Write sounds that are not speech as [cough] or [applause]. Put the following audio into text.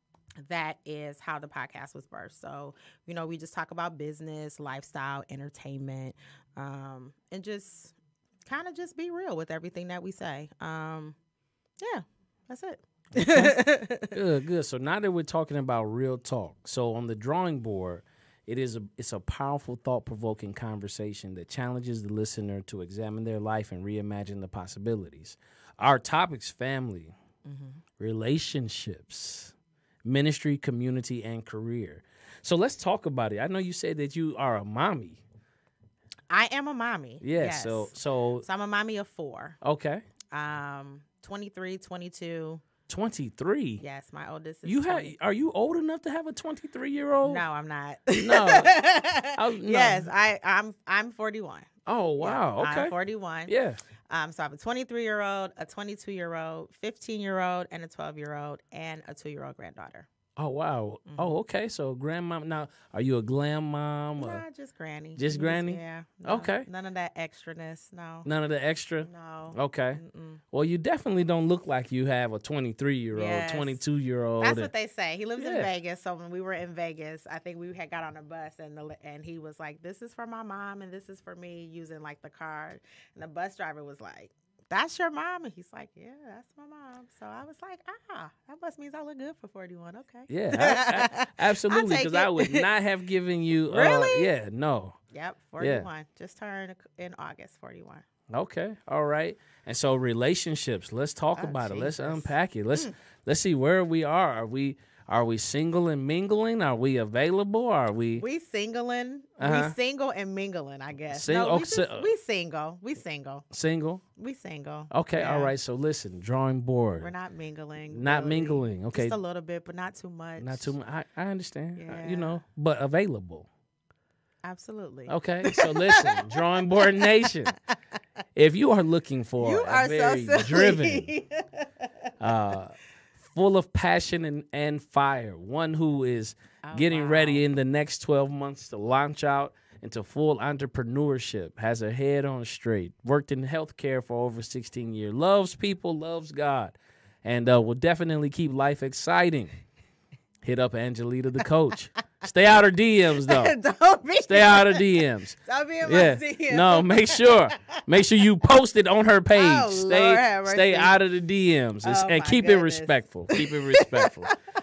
that is how the podcast was birthed. So, you know, we just talk about business, lifestyle, entertainment, um, and just kind of just be real with everything that we say. Um, yeah, that's it. [laughs] Good, good. So now that we're talking about real talk, so on the drawing board, it is a it's a powerful, thought provoking conversation that challenges the listener to examine their life and reimagine the possibilities. Our topics: family, relationships, ministry, community, and career. So let's talk about it. I know you said that you are a mommy. I am a mommy. Yeah. yes. So so so I'm a mommy of four. okay. Um, 23, 22. Twenty three. Yes, my oldest is You have are you old enough to have a twenty three year old? No, I'm not. No. I- [laughs] no. Yes, I I'm I'm 41. Oh wow. Yeah, Okay. I'm 41. Yeah. Um, so I have a 23 year old, a 22 year old, 15 year old, and a 12 year old, and a two year old granddaughter. Oh wow. Mhm. Oh okay. So grandma. Now, are you a glam mom? Or Nah, just granny. Just granny? Yeah. no, Okay. None of that extraness. No. none of the extra? No. Okay. Mm-mm. Well, you definitely don't look like you have a 23 year old, 22 year old. That's what they say. He lives Yeah. in Vegas, so when we were in Vegas, I think we had got on a bus and the and he was like, "This is for my mom and this is for me," using like the card. And the bus driver was like, "That's your mom," and he's like, "Yeah, that's my mom." So I was like, "Ah, that must means I look good for 41." Okay. Yeah, I- I- [laughs] absolutely. Because I would not have given you. [laughs] Uh, Really? Yeah. No. Yep, 41. Just turned in August, 41. Okay. All right. And so relationships. Let's talk Oh, about it. Let's Mm. unpack it. Let's let's see where we are. Are we are we single and mingling? Are we available? Are we? We singling, Uh-huh. we single and mingling, I guess. Sing- no, oh, we, si- just- we single, we single, single. we single. Okay. All Yeah. right. So listen, drawing board. We're not mingling. Not really. mingling. Okay. Just a little bit, but not too much. Not too much. I, I understand. uh, Yeah. you know, but available. Absolutely. Okay. So listen, [laughs] drawing board nation. If you are looking for You a are very so driven, [laughs] uh, full of passion and, and fire, one who is Oh, getting wow. ready in the next 12 months to launch out into full entrepreneurship, has her head on straight, worked in healthcare for over 16 years, loves people, loves God, and uh, will definitely keep life exciting. Hit up Angelita, the coach. [laughs] Stay out of DMs, though. [laughs] don't be Stay out of DMs. [laughs] Don't be in my Yeah. No, make sure. Make sure you post it on her page. Oh, stay stay out of the DMs and, Oh, and keep it respectful. Keep it respectful.